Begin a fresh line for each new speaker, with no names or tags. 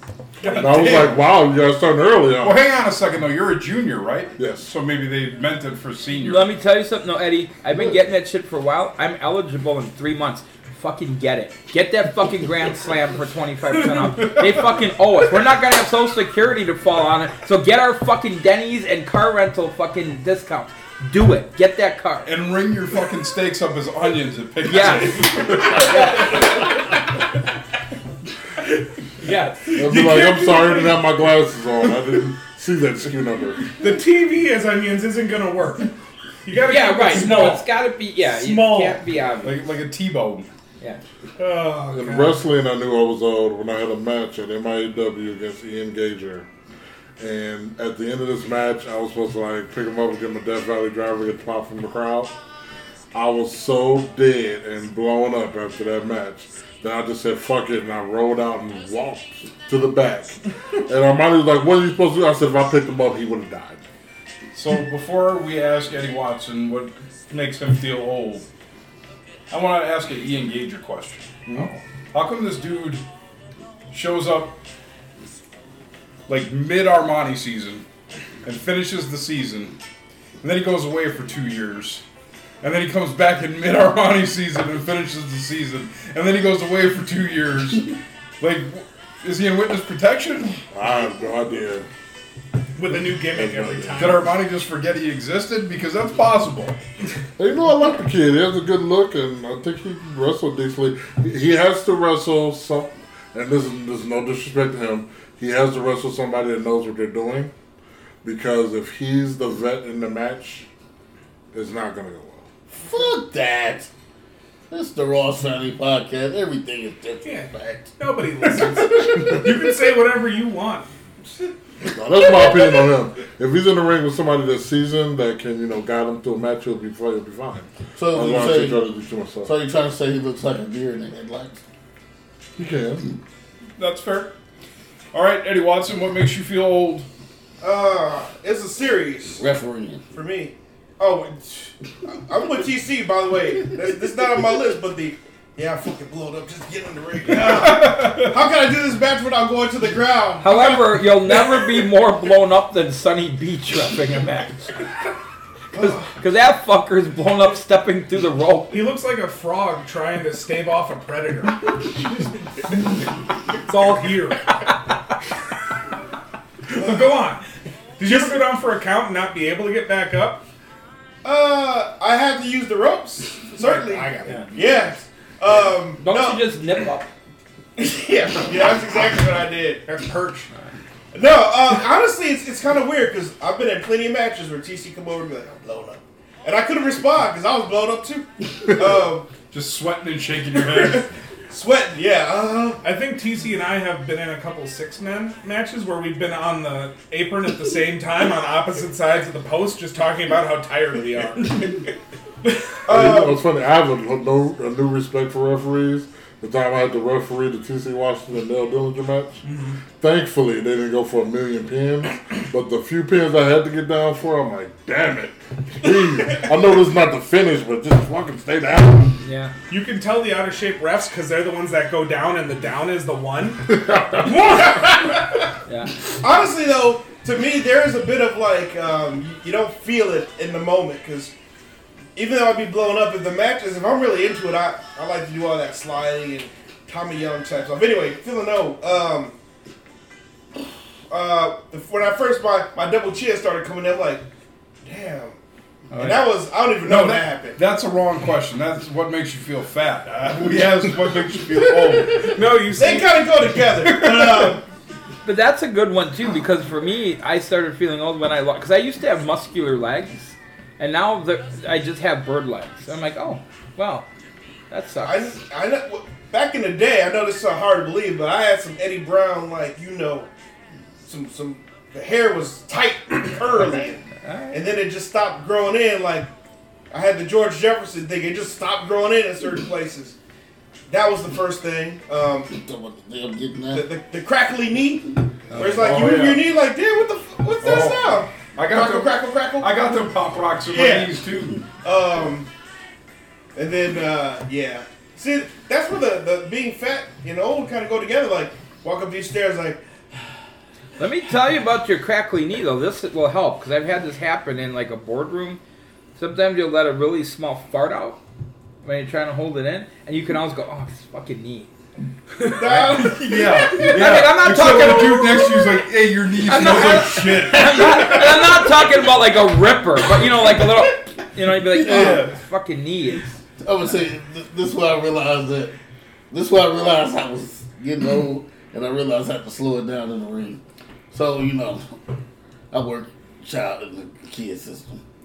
And I was like, wow, you guys starting early.
Well,
huh?
hang on a second though. You're a junior, right?
Yes.
So maybe they meant it for senior.
Let me tell you something, though, Eddie. I've been getting that shit for a while. I'm eligible in three months. Fucking get it. Get that fucking Grand Slam for 25% off. They fucking owe us. We're not gonna have Social Security to fall on it. So get our fucking Denny's and car rental fucking discounts. Do it. Get that car.
and ring your fucking steaks up as onions and pick.
Yes. yes.
I'd be like, I'm sorry I didn't have my glasses on. I didn't see that SKU number.
The TV as onions isn't gonna work. You gotta
Yeah,
keep it
right. No,
Small.
it's gotta be, yeah,
Small.
you can't be obvious.
Like, like a T-bone.
Yeah.
Oh,
In
God.
wrestling, I knew I was old when I had a match at MIAW against Ian Gager. And at the end of this match, I was supposed to like pick him up and give him a Death Valley driver get popped from the crowd. I was so dead and blown up after that match that I just said fuck it and I rolled out and walked to the back. and Armani was like, "What are you supposed to do?" I said, "If I picked him up, he would have died."
So before we ask Eddie Watson what makes him feel old, I want to ask an Ian Gager question. How come this dude shows up like mid Armani season and finishes the season, and then he goes away for two years, and then he comes back in mid Armani season and finishes the season, and then he goes away for two years? like, is he in witness protection?
I have no idea.
with a new gimmick every time.
Did Armani just forget he existed? Because that's possible.
Hey, You know, I like the kid. He has a good look, and I think he can wrestle decently. He- He has to wrestle some, and this is, this is no disrespect to him. He has to wrestle somebody that knows what they're doing, because if he's the vet in the match, it's not gonna go well.
Fuck that. It's the Ross Family Podcast. Everything is disrespect.
Nobody listens. you can say whatever you want.
Now, that's my opinion on him. If he's in the ring with somebody that's seasoned that can, you know, guide him to a match, he'll be he'll be fine.
So,
As
you
long as he
say,
tries to do too much stuff.
so you're trying to say he looks like a deer in the headlights?
He can.
That's fair. All right, Eddie Watson, what makes you feel old?
Uh, it's a series
Refereeing.
for me. Oh, and sh- I'm with TC by the way. That's, that's not on my list, but the yeah, I fucking blew it up. Just get on the ring. Ah. How can I do this match without going to the ground?
However, you'll never be more blown up than Sunny Beach wrestling a match. Because that fucker's blown up stepping through the rope.
He looks like a frog trying to stave off a predator. it's all here. But go on. Did you ever go down for a count and not be able to get back up?
Uh, I had to use the ropes. Certainly.
I got it.
Yeah. Um,
Don't
no.
you just nip up?
yeah, yeah, that's exactly what I did.
That's perch.
No, uh, honestly, it's, it's kind of weird because I've been in plenty of matches where TC come over and be like, I'm blown up. And I couldn't respond because I was blown up too. um,
Just sweating and shaking your head.
sweating, yeah. Uh,
I think TC and I have been in a couple six men matches where we've been on the apron at the same time on opposite sides of the post just talking about how tired we are.
And,
Um,
you know, it's funny. I have a, no, a new respect for referees. The time I had to referee the TC Washington and Nell Dillinger match,
Mm-hmm.
thankfully they didn't go for a million pins. But the few pins I had to get down for, I'm like, damn it, please. I know this is not the finish, but just fucking stay down.
Yeah.
You can tell the out of shape refs because they're the ones that go down and the down is the one.
Yeah.
honestly, though, to me, there is a bit of like, um, you, you don't feel it in the moment because even though I'd be blown up if the matches, if I'm really into it, I, I like to do all that sliding and Tommy Young type stuff. Anyway, feeling old. Um, uh, when I first, my, my double chin started coming up, like, damn. and that was, I don't even know that happened.
That's a wrong question. That's what makes you feel fat. Uh, we asked what makes you feel old.
No, you
They
see,
kind of go together. But, um,
But that's a good one too because for me, I started feeling old when I lost because I used to have muscular legs, and now the, I just have bird legs. I'm like, oh, wow, that
I,
sucks.
I know, back in the day, I know this is so hard to believe, but I had some Eddie Brown, like you know, some some the hair was tight, curly, and then it just stopped growing in. Like I had the George Jefferson thing; it just stopped growing in in certain places. That was the first thing. Um,
Don't want the damn getting
the,
that.
the, the crackly knee, where it's like
Oh,
you
yeah.
your knee, like damn, what the f- what's that
Oh.
sound?
I got
crackle,
the-
crackle, crackle.
I got them pop rocks in
Yeah.
my knees too.
Um, and then uh, yeah, See, that's where the, the being fat and old kind of go together. Like, walk up these stairs, like,
Let me tell you about your crackly knee, though. This will help because I've had this happen in like a boardroom. Sometimes you'll let a really small fart out when you're trying to hold it in, and you can always go, "Oh, this fucking knee."
nah,
Yeah. yeah.
I mean, I'm not
If
talking-
someone puke next to you's like, hey, your knee smells
not-
like shit.
I'm not, and I'm not talking about like a ripper, but you know, like a little, you know, you'd be like, "Oh, this fucking knee is."
I would say th- this is why I realized that. This is why I realized I was getting old, and I realized I had to slow it down in the ring. So you know, I work child and the kid system.